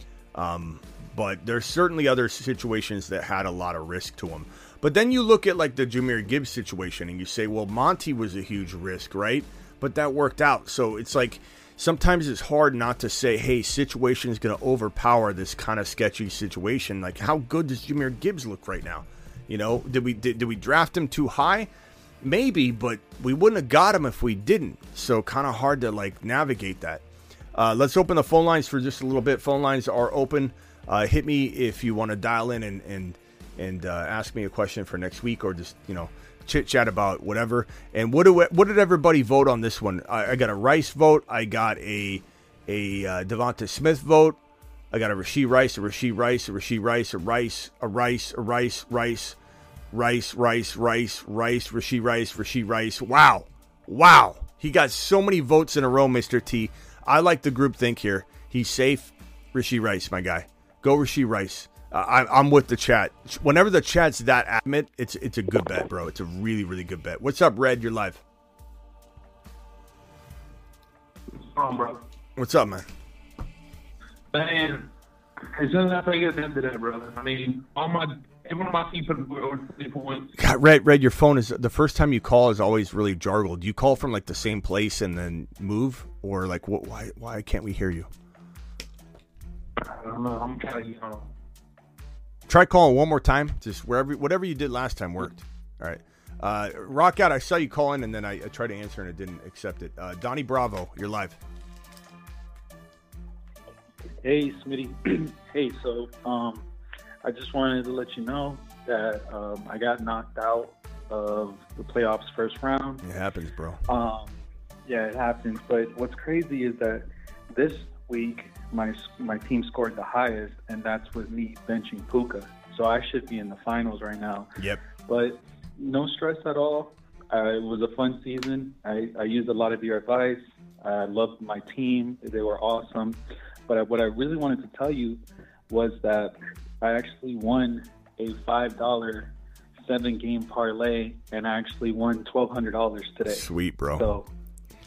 Um, but there's certainly other situations that had a lot of risk to them. But then you look at like the Jahmyr Gibbs situation and you say, well, Monty was a huge risk, right? But that worked out. So it's like sometimes it's hard not to say, hey, situation is going to overpower this kind of sketchy situation. Like, how good does Jahmyr Gibbs look right now? You know, did we did, did we draft him too high? Maybe, but we wouldn't have got him if we didn't. So kind of hard to like navigate that. Uh, let's open the phone lines for just a little bit. Phone lines are open. Uh, hit me if you want to dial in and and and uh, ask me a question for next week, or just you know chit chat about whatever. And what do what did everybody vote on this one? I, I got a Rice vote. I got a a uh, Devonta Smith vote. I got a Rashee Rice, a Rashee Rice, a Rashee Rice, a Rice, a Rice, a Rice, Rice, Rice, Rice, Rice, Rice, Rashee Rice, Rashee Rice. Wow, wow. He got so many votes in a row, Mister T. I like the group think here. He's safe. Rashee Rice, my guy. Go Rashee Rice. Uh, I, am with the chat. Whenever the chat's that adamant, it's it's a good bet, bro. It's a really really good bet. What's up, Red? You're live. What's on, bro? What's up, man? Man, it's not that big at the end of that, brother. I mean, all my everyone on my team put over 20 points. God, Red, Red, your phone is the first time you call is always really jargled. Do you call from like the same place and then move, or like what? Why why can't we hear you? I don't know. I'm kind of you know. Try calling one more time. Just wherever, whatever you did last time worked. All right. Uh, rock out. I saw you call in, and then I, I tried to answer, and it didn't accept it. Uh, Donnie Bravo, you're live. Hey, Smitty. hey, so um, I just wanted to let you know that um, I got knocked out of the playoffs first round. It happens, bro. Um, yeah, it happens. But what's crazy is that this week my my team scored the highest, and that's with me benching Puka. So I should be in the finals right now. Yep. But no stress at all. Uh, it was a fun season. I, I used a lot of your advice. I loved my team. They were awesome. But what I really wanted to tell you was that I actually won a five dollar seven game parlay, and I actually won twelve hundred dollars today. Sweet, bro. So,